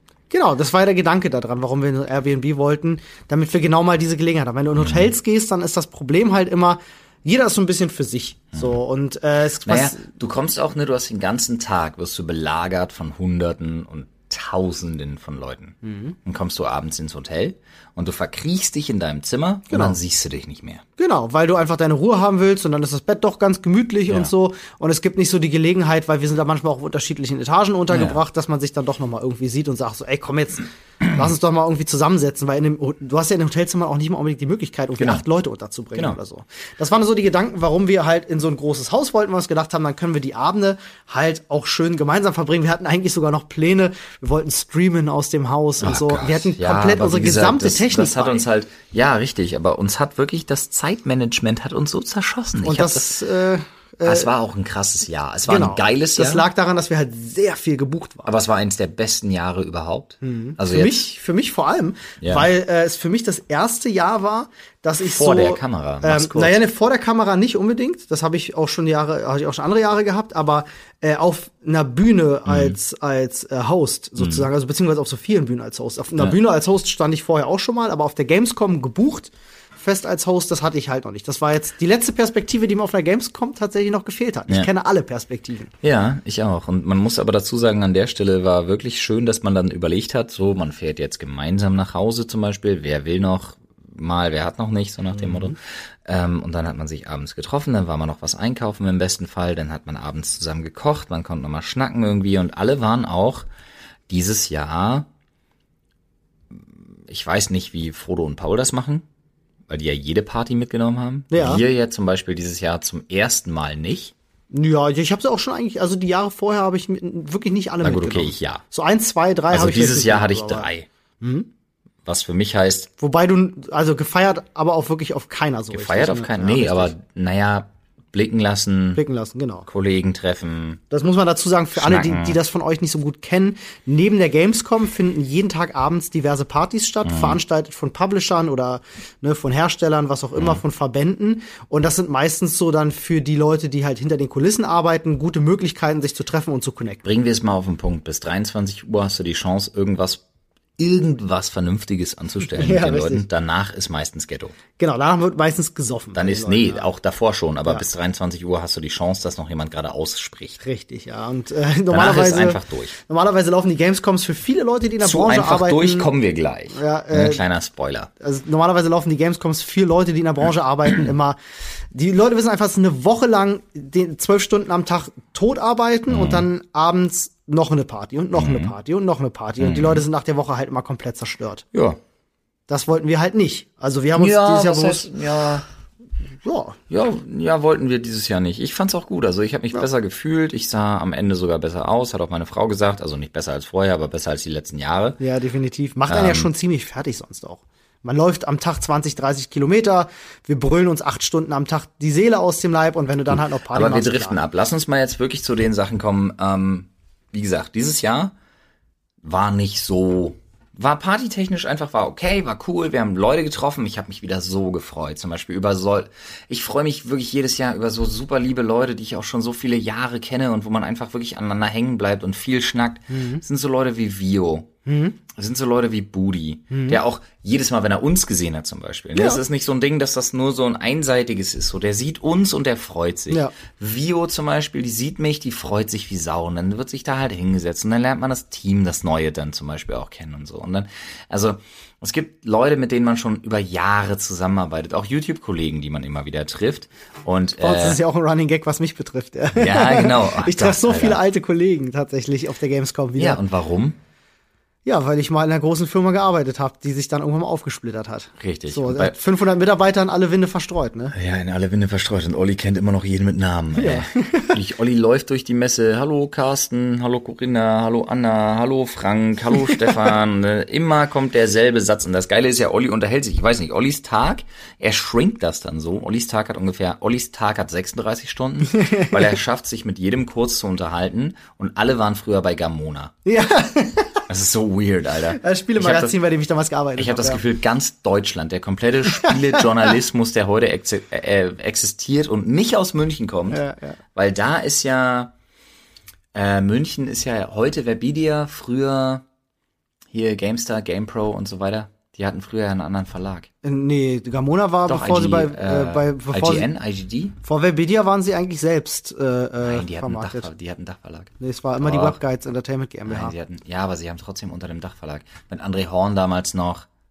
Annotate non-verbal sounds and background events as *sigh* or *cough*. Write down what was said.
Genau, das war ja der Gedanke daran, warum wir ein Airbnb wollten, damit wir genau mal diese Gelegenheit haben. Wenn du in Hotels gehst, dann ist das Problem halt immer, jeder ist so ein bisschen für sich. So, und äh, es Naja, was, du kommst auch, ne, du hast den ganzen Tag, wirst du belagert von Hunderten und Tausenden von Leuten. Dann kommst du abends ins Hotel und du verkriechst dich in deinem Zimmer und dann siehst du dich nicht mehr. Genau, weil du einfach deine Ruhe haben willst und dann ist das Bett doch ganz gemütlich und so. Und es gibt nicht so die Gelegenheit, weil wir sind da manchmal auch auf unterschiedlichen Etagen untergebracht, dass man sich dann doch nochmal irgendwie sieht und sagt so, ey, komm jetzt, lass uns doch mal irgendwie zusammensetzen, weil in dem, du hast ja in den Hotelzimmern auch nicht mal unbedingt die Möglichkeit, irgendwie Genau. acht Leute unterzubringen Genau. oder so. Das waren so die Gedanken, warum wir halt in so ein großes Haus wollten, weil wir uns gedacht haben, dann können wir die Abende halt auch schön gemeinsam verbringen. Wir hatten eigentlich sogar noch Pläne, wir wollten streamen aus dem Haus und Ach so. Gott, Wir hatten ja, komplett aber unsere wie gesagt, gesamte das, Technik. Das hat bei. uns halt, ja, richtig, aber uns hat wirklich das Zeitmanagement hat uns so zerschossen. und hab das, äh, genau. Ah, es war auch ein krasses Jahr. Es war ein geiles das Jahr. lag daran, dass wir halt sehr viel gebucht waren. aber es war eins der besten Jahre überhaupt. Also Mhm. Für jetzt mich, für mich vor allem, Ja. weil äh, es für mich das erste Jahr war, dass ich Vor so der Kamera, mach's Ähm, kurz. naja, ne, vor der Kamera nicht unbedingt. Das habe ich auch schon Jahre, habe ich auch schon andere Jahre gehabt, aber äh, auf einer Bühne Mhm. als als äh, Host sozusagen, also beziehungsweise auf so vielen Bühnen als Host. Auf einer Bühne als Host stand ich vorher auch schon mal, aber auf der Gamescom gebucht fest als Host, das hatte ich halt noch nicht. Das war jetzt die letzte Perspektive, die mir auf einer Gamescom tatsächlich noch gefehlt hat. Ja. Ich kenne alle Perspektiven. Ja, ich auch. Und man muss aber dazu sagen, an der Stelle war wirklich schön, dass man dann überlegt hat, so, man fährt jetzt gemeinsam nach Hause zum Beispiel, wer will noch mal, wer hat noch nicht, so nach Mhm. dem Motto. Ähm, und dann hat man sich abends getroffen, dann war man noch was einkaufen im besten Fall, dann hat man abends zusammen gekocht, man konnte noch mal schnacken irgendwie und alle waren auch dieses Jahr, ich weiß nicht, wie Frodo und Paul das machen, weil die ja jede Party mitgenommen haben. Ja. Wir ja zum Beispiel dieses Jahr zum ersten Mal nicht. Ja, ich habe sie auch schon eigentlich, also die Jahre vorher habe ich mit- wirklich nicht alle Na gut, mitgenommen. okay, ich ja. So eins, zwei, drei Also habe ich dieses jetzt Jahr hatte ich mitgenommen, aber- Hm? drei. Was für mich heißt, Wobei du, also gefeiert, aber auch wirklich auf keiner so feiert auf richtig, ne? keinen. Ja, Nee, richtig. aber naja, blicken lassen, Blicken lassen, genau. Kollegen treffen. Das muss man dazu sagen, für alle, die, Schnacken. die das von euch nicht so gut kennen. Neben der Gamescom finden jeden Tag abends diverse Partys Mhm. statt, veranstaltet von Publishern oder ne, von Herstellern, was auch immer, Mhm. von Verbänden. Und das sind meistens so dann für die Leute, die halt hinter den Kulissen arbeiten, gute Möglichkeiten, sich zu treffen und zu connecten. Bringen wir es mal auf den Punkt. Bis 23 Uhr hast du die Chance, irgendwas irgendwas Vernünftiges anzustellen *laughs* Ja, mit den richtig. Leuten. Danach ist meistens Ghetto. Genau, danach wird meistens gesoffen. Dann bei ist, den Leuten, nee, ja. auch davor schon, aber bis 23 Uhr hast du die Chance, dass noch jemand gerade ausspricht. Richtig, ja. Und äh, normalerweise, einfach durch. normalerweise laufen die Gamescoms für viele Leute, die in der Zu Branche einfach arbeiten. durch kommen wir gleich. Ja, Ein äh, kleiner Spoiler. also normalerweise laufen die Gamescoms für Leute, die in der Branche arbeiten, immer. Die Leute wissen einfach, dass sie eine Woche lang den zwölf Stunden am Tag tot arbeiten Mhm. und dann abends noch eine Party und noch eine Party und noch eine Party. Und die Mhm. Leute sind nach der Woche halt immer komplett zerstört. Ja. Das wollten wir halt nicht. Also wir haben uns Ja, dieses Jahr was bewusst, heißt, ja, ja, ja, ja, wollten wir dieses Jahr nicht. Ich fand's auch gut. Also ich habe mich besser gefühlt. Ich sah am Ende sogar besser aus, hat auch meine Frau gesagt. Also nicht besser als vorher, aber besser als die letzten Jahre. ja, definitiv. Macht Ähm. einen ja schon ziemlich fertig sonst auch. Man läuft am Tag 20, 30 Kilometer, wir brüllen uns acht Stunden am Tag die Seele aus dem Leib und wenn du dann halt noch Party Aber wir machst, driften klar. ab. Lass uns mal jetzt wirklich zu den Sachen kommen. Ähm, wie gesagt, dieses Jahr war nicht so, war partytechnisch einfach, war okay, war cool. Wir haben Leute getroffen. Ich habe mich wieder so gefreut. Zum Beispiel über so, ich freue mich wirklich jedes Jahr über so super liebe Leute, die ich auch schon so viele Jahre kenne und wo man einfach wirklich aneinander hängen bleibt und viel schnackt. Mhm. Das sind so Leute wie Vio. Das sind so Leute wie Budi, der auch jedes Mal, wenn er uns gesehen hat zum Beispiel, ne, Mhm. Ja. es ist nicht so ein Ding, dass das nur so ein einseitiges ist. So, der sieht uns und der freut sich. Ja. Vio zum Beispiel, die sieht mich, die freut sich wie Sau und dann wird sich da halt hingesetzt und dann lernt man das Team, das Neue dann zum Beispiel auch kennen und so. Und dann, also es gibt Leute, mit denen man schon über Jahre zusammenarbeitet, auch YouTube-Kollegen, die man immer wieder trifft. Und Bei uns ist äh, es ja auch ein Running Gag, was mich betrifft. Ja. *laughs* ja, genau. Ach Ich treffe so Gott, viele Alter. alte Kollegen tatsächlich auf der Gamescom wieder. Ja, und warum? Ja, weil ich mal in einer großen Firma gearbeitet habe, die sich dann irgendwann mal aufgesplittert hat. Richtig. So, Und bei- seit 500 Mitarbeitern alle Winde verstreut, ne? *laughs* Ja, in alle Winde verstreut und Olli kennt immer noch jeden mit Namen. Ja. Ich, Olli läuft durch die Messe. Hallo Carsten, hallo Corinna, hallo Anna, hallo Frank, hallo Stefan. Ne, Immer kommt derselbe Satz. Und das Geile ist ja, Olli unterhält sich. Ich weiß nicht, Ollis Tag, er schrinkt das dann so. Ollis Tag hat ungefähr, Ollis Tag hat 36 Stunden, weil er schafft, sich mit jedem kurz zu unterhalten. Und alle waren früher bei Gamona. Ja, Das ist so weird, Alter. Ich das hab das- Spielemagazin, bei dem ich damals gearbeitet habe. ich habe das ja. Gefühl, ganz Deutschland, der komplette Spielejournalismus, der heute ex äh, existiert und nicht aus München kommt, Ja, ja. weil da ist ja äh, München ist ja heute Verbidia, früher hier GameStar, GamePro und so weiter. Die hatten früher einen anderen Verlag. Nee, Gamona war, Doch, bevor IG, sie bei, äh, äh, bei bevor sie, IGN, IGD? vor Webedia waren sie eigentlich selbst äh, äh, Nein, die hatten, einen vermarktet. Dachver die hatten einen Dachverlag. Nee, es war immer die Doch. Webguides Entertainment GmbH. Nein, sie hatten, ja, aber sie haben trotzdem unter dem Dachverlag. Mit André Horn damals noch.